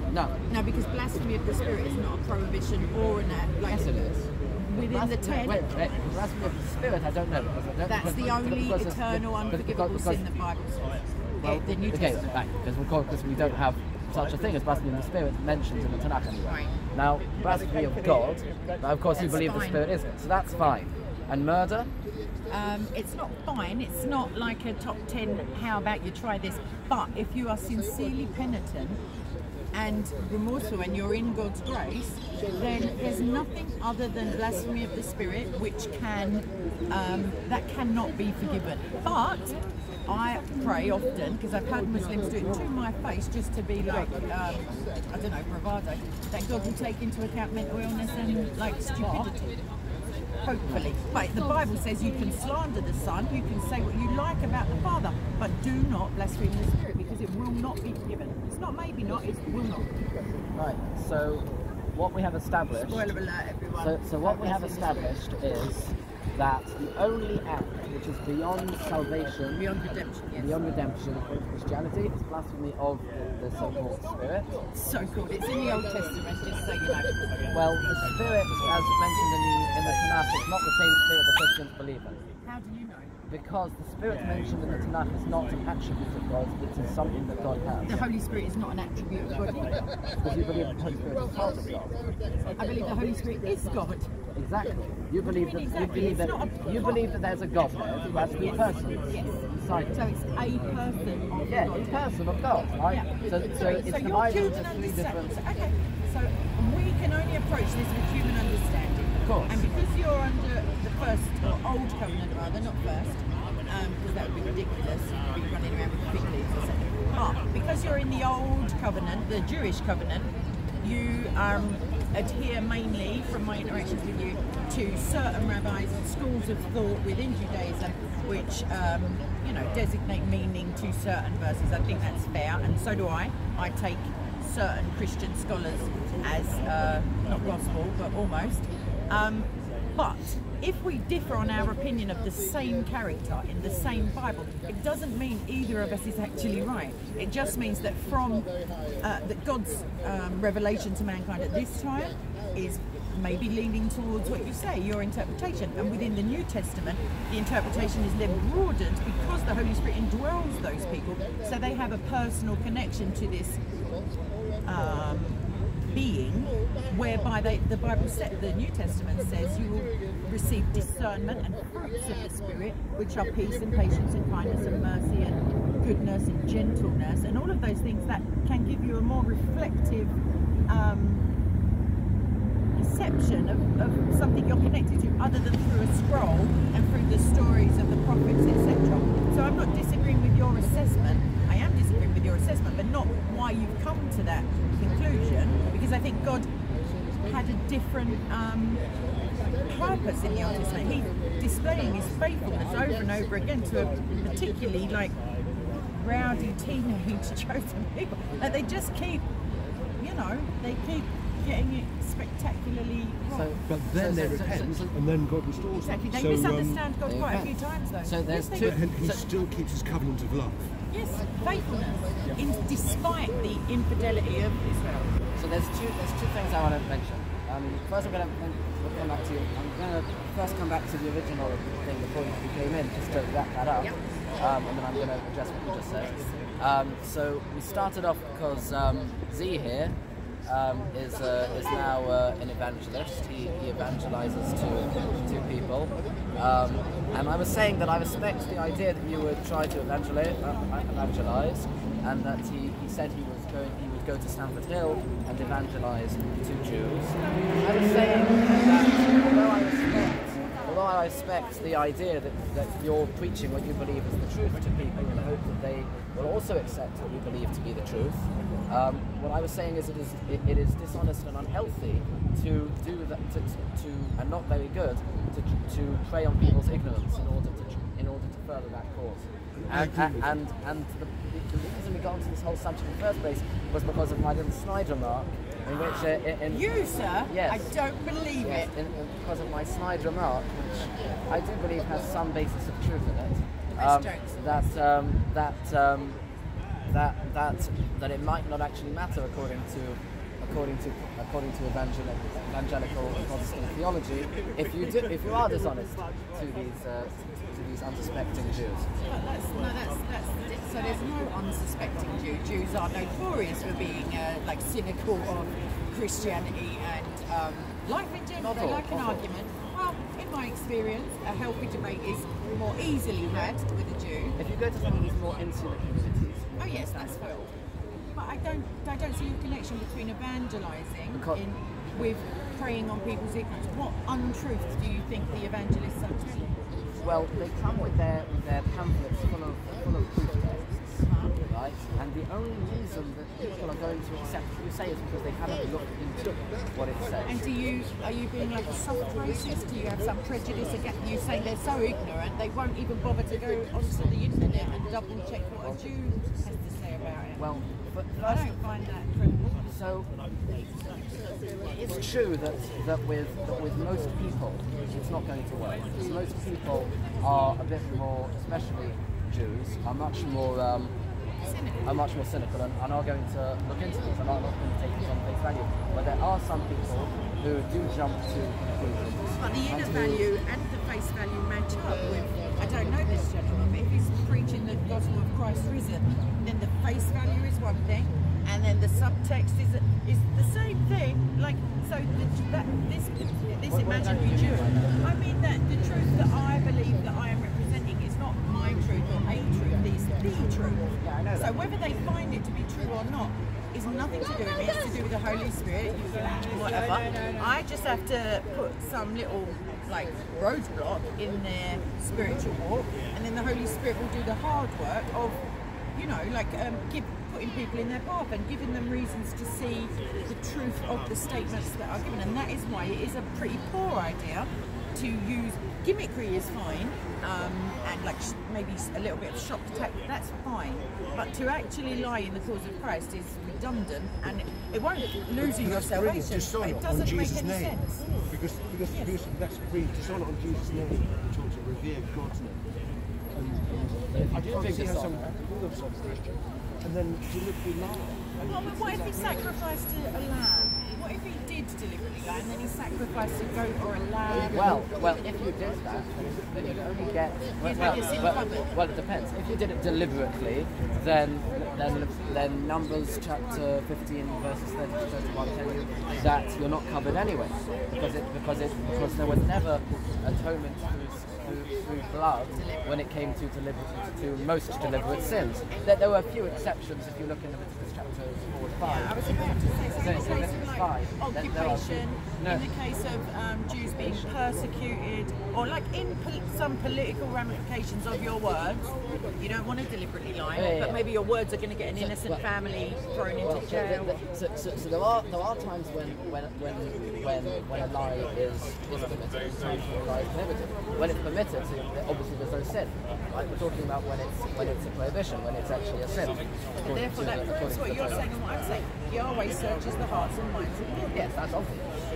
No. no, because blasphemy of the Spirit is not a prohibition or an act. Like Yes, it is. within the ten. Wait, wait, blasphemy of the spirit, I don't know. Because I don't, That's because- the only because eternal, because- unforgivable sin the Bible says. Well, the New okay, Testament. right, because we, call- because we don't have such a thing as blasphemy of the spirit mentioned in the Tanakh anyway. Now, blasphemy of God, now of course we That's believe the spirit is God, so that's fine. And murder, Um, it's not fine. It's not like a top ten. How about you try this? But if you are sincerely penitent and remorseful, and you're in God's grace, then there's nothing other than blasphemy of the Spirit which can um, that cannot be forgiven. But I pray often because I've had Muslims do it to my face just to be like um, I don't know bravado that God will take into account mental illness and like stupidity. Hopefully. But the Bible says you can slander the Son, you can say what you like about the Father, but do not blaspheme the Spirit because it will not be forgiven. It's not maybe not, it will not. right, so what we have established, Spoiler alert, everyone. so, so what we have Don't blaspheme the established is that the only act which is beyond salvation, Beyond redemption, yes. beyond redemption according to Christianity, is blasphemy of the, the so-called spirit. So cool. It's in the Old Testament, just so you know. Well, the spirit, as mentioned in the, in the Tanakh, is not the same spirit the Christians believe in. How do you know? Because the spirit mentioned in the Tanakh is not an attribute of God, it is something that God has. The. Holy Spirit is not an attribute of God either. Because you believe the Holy Spirit is part of God. I believe the Holy Spirit is God. Exactly. You believe that you believe that a- you believe that there's a Godhead who has three persons Yes. inside So it's a person of Yeah, God. a person of God, right? Yeah. So, so it's so your divided into three different. Okay, so we can only approach this with human understanding. Of course. And because you're under the first or old covenant rather, not first, because that would be ridiculous. Be running around with fig leaves or something. But because you're in the old covenant, the Jewish covenant, you um, adhere mainly, from my interactions with you, to certain rabbis and schools of thought within Judaism, which um, you know designate meaning to certain verses. I think that's fair, and so do I. I take certain Christian scholars as uh, not gospel, but almost. Um, but if we differ on our opinion of the same character in the same Bible, it doesn't mean either of us is actually right. It just means that from uh, that God's um, revelation to mankind at this time is maybe leaning towards what you say, your interpretation. And within the New Testament, the interpretation is then broadened because the Holy Spirit indwells those people, so they have a personal connection to this um, being, whereby they, the Bible the New Testament says, you will receive discernment and fruits of the Spirit, which are peace and patience and kindness and mercy and goodness and gentleness, and all of those things that can give you a more reflective. Um, perception of, of something you're connected to other than through a scroll and through the stories of the prophets, etc. So I'm not disagreeing with your assessment. I am disagreeing with your assessment, but not why you've come to that conclusion, because I think God had a different um, purpose in the Old Testament. He's displaying his faithfulness over and over again to a particularly like rowdy teenage chosen people. Like they just keep, you know, they keep getting it spectacularly wrong. So, But then so- they so- so- repent, so- and then God restores exactly. them. They So, um, misunderstand God There you quite a few times though. So there's yes, two- but he So- still keeps his covenant of love. Yes, faithfulness, in, despite the infidelity of Israel. So there's two there's two things I want to mention. Um, first, I'm going to we'll come back to. you. I'm going to first come back to the original thing before you came in, just to wrap that up, um, and then I'm going to address what you just said. Um, so we started off because um, Z here um, is uh, is now uh, an evangelist. He, he evangelizes to to people, um, and I was saying that I respect the idea that you would try to evangelize, uh, evangelize and that he, he said he was going he go to Stamford Hill and evangelize to Jews. I was saying that although I respect although I respect the idea that, that you're preaching what you believe is the truth to people in the hope that they will also accept what you believe to be the truth. Um, what I was saying is it is it, it is dishonest and unhealthy to do that to, to and not very good to, to prey on people's ignorance in order to in order to further that cause. And and and, and the, the reason we got into this whole subject in the first place was because of my little snide remark in which uh, in, in You, sir, Yes. I don't believe Yes, it. in, because of my snide remark, which I do believe has some basis of truth in it. Jokes. that um, that um, that that that it might not actually matter according to according to according to evangelical, evangelical Protestant theology if you do, if you are dishonest to these uh, these unsuspecting Jews. But that's, no, that's, that's, so there's no unsuspecting Jew. Jews are notorious for being uh, like cynical of Christianity and um, life in general. They like an awful. argument. Well, in my experience, a healthy debate is more easily had with a Jew. If you go to some of these more insular communities, Oh yes, that's fair. But I don't, I don't see a connection between in, with preying on people's ignorance. What untruth do you think the evangelists are telling? Well, they come with their with their pamphlets full of full of proof texts, right? And the only reason that people are going to accept what you say is because they haven't looked into what it says. And do you are you being like a soft racist? Do you have some prejudice against you saying they're so ignorant they won't even bother to go onto the internet and double check what a Jew has to say about it? well, but I first, don't find that credible. so it's true that, that with that with most people it's not going to work. Because most people are a bit more, especially Jews, are much more um, are much more cynical and, and are going to look into these and are not going to take these on face value. But there are some people who do jump to conclusions. But the inner value and the face value match up with. I don't know this gentleman, but if he's preaching the gospel of Christ risen, then the face value is one thing, and then the subtext is is the same thing. Like so, the, that this this imaginary exactly do you Jew. mean by that? I mean that the truth that I believe that I am representing is not my truth or a truth. It's the truth. Yeah, I know So whether they find it to be true or not is nothing to do with me. It's to do with the Holy Spirit. Whatever. I just have to put some little like roadblock in their spiritual walk, and then the Holy Spirit will do the hard work of, you know, like um, give, putting people in their path and giving them reasons to see the truth of the statements that are given. And that is why it is a pretty poor idea to use gimmickry is fine, um, and like sh- maybe a little bit of shock tactic, that's fine. But to actually lie in the cause of Christ is redundant, and it, it won't lose you your That's salvation. but it doesn't make Jesus' any name. sense. Because, because, because that's really dishonor on Jesus' name. To, to revere God's name. And, and I I do can't think see how dishonor. some people call themselves Christian and then deliberately lie. And Well, but what if he sacrificed a, a lamb? What if he did deliberately lie and then he sacrificed a goat or a lamb? Well, well, if you did that, then you'd only get. Well, well, make a sin well, well, it depends. If you did it deliberately, then then then Numbers chapter 15 verses 30 to 31 tell you that you're not covered anyway, because it because it because there was never atonement through, through, blood when it came to deliberate to most deliberate sins. There, there were a few exceptions if you look in Leviticus chapter 4 and 5. I was about to say, so in the So- so case of like fine. Then there are- occupation, No. in the case of um, Jews being persecuted, or like in pol- some political ramifications of your words, you don't want to deliberately lie, Yeah, yeah, but maybe your words are going to get an So- innocent well- family thrown Well, into so, jail. the- the- so, so, so there are there are times when when when when when a lie is is times when a lie is. When it's permitted, so obviously there's no sin. Like we're talking about when it's when it's a prohibition, when it's actually a sin. according Therefore, that proves what you're saying and what I'm saying. Yahweh searches the hearts and minds of people. Yes, that's obvious.